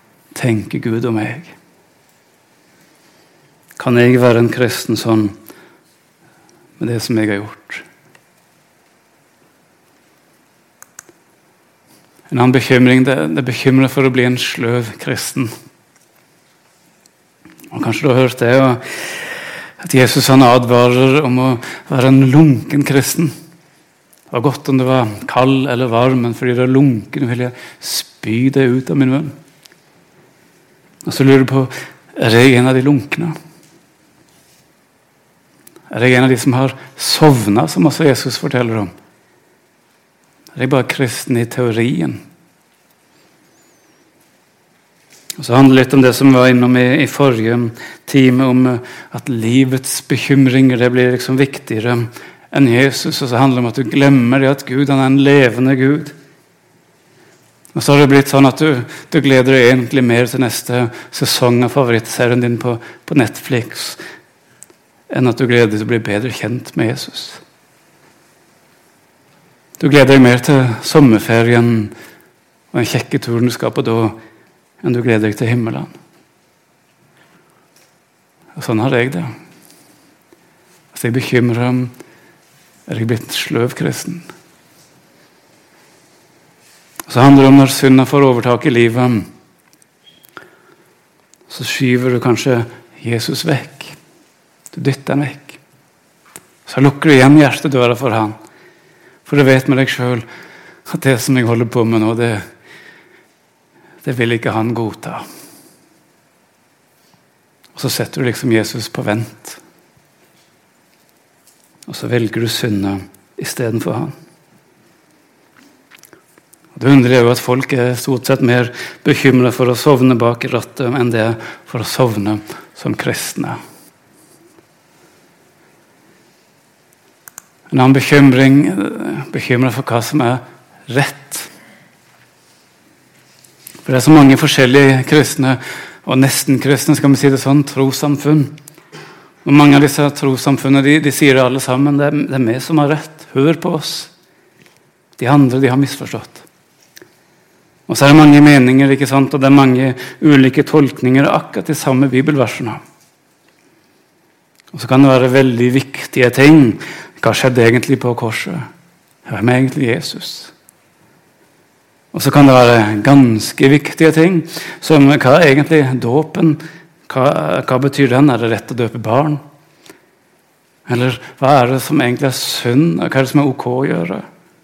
tenker Gud om meg? Kan jeg være en kristen sånn med det som jeg har gjort? En annen bekymring det, det er bekymra for å bli en sløv kristen. Og Kanskje du har hørt det, at Jesus han advarer om å være en lunken kristen. Det var godt om det var kald eller varm, men fordi det er lunken, vil jeg spy det ut av min munn. Og så lurer du på er jeg en av de lunkne. Er jeg en av de som har sovna, som også Jesus forteller om? Er bare kristen i teorien? Og Så handler det litt om det som var innom i, i forrige time, om at livets bekymringer det blir liksom viktigere enn Jesus. Og så handler det om at du glemmer det at Gud han er en levende Gud. Og så har det blitt sånn at du, du gleder deg egentlig mer til neste sesong av favorittserien din på, på Netflix enn at du gleder deg til å bli bedre kjent med Jesus. Du gleder deg mer til sommerferien og den kjekke turen du skal på da, enn du gleder deg til himmelen. Og sånn har jeg det. Altså, jeg bekymrer ham, er jeg blitt sløv kristen. Så handler det om når synda får overtak i livet, så skyver du kanskje Jesus vekk. Du dytter han vekk. Så lukker du igjen hjertedøra for han. For du vet med deg sjøl at det som jeg holder på med nå, det, det vil ikke han godta. Og så setter du liksom Jesus på vent. Og så velger du synde istedenfor han. Det underlige er jo at folk er stort sett mer bekymra for å sovne bak rattet enn det for å sovne som kristne. En annen bekymring bekymra for hva som er rett. For Det er så mange forskjellige kristne og nesten-kristne skal vi si det sånn, trossamfunn. Og Mange av disse trossamfunnene de, de sier det alle sammen. Det er, det er vi som har rett. Hør på oss. De andre de har misforstått. Og så er det mange meninger ikke sant? og det er mange ulike tolkninger av akkurat de samme bibelversene. Og så kan det være veldig viktige ting. Hva skjedde egentlig på korset? Hvem er egentlig Jesus? Og så kan det være ganske viktige ting, som hva er egentlig dåpen? Hva, hva betyr den? Er det rett å døpe barn? Eller hva er det som egentlig er synd? Hva er det som er ok å gjøre?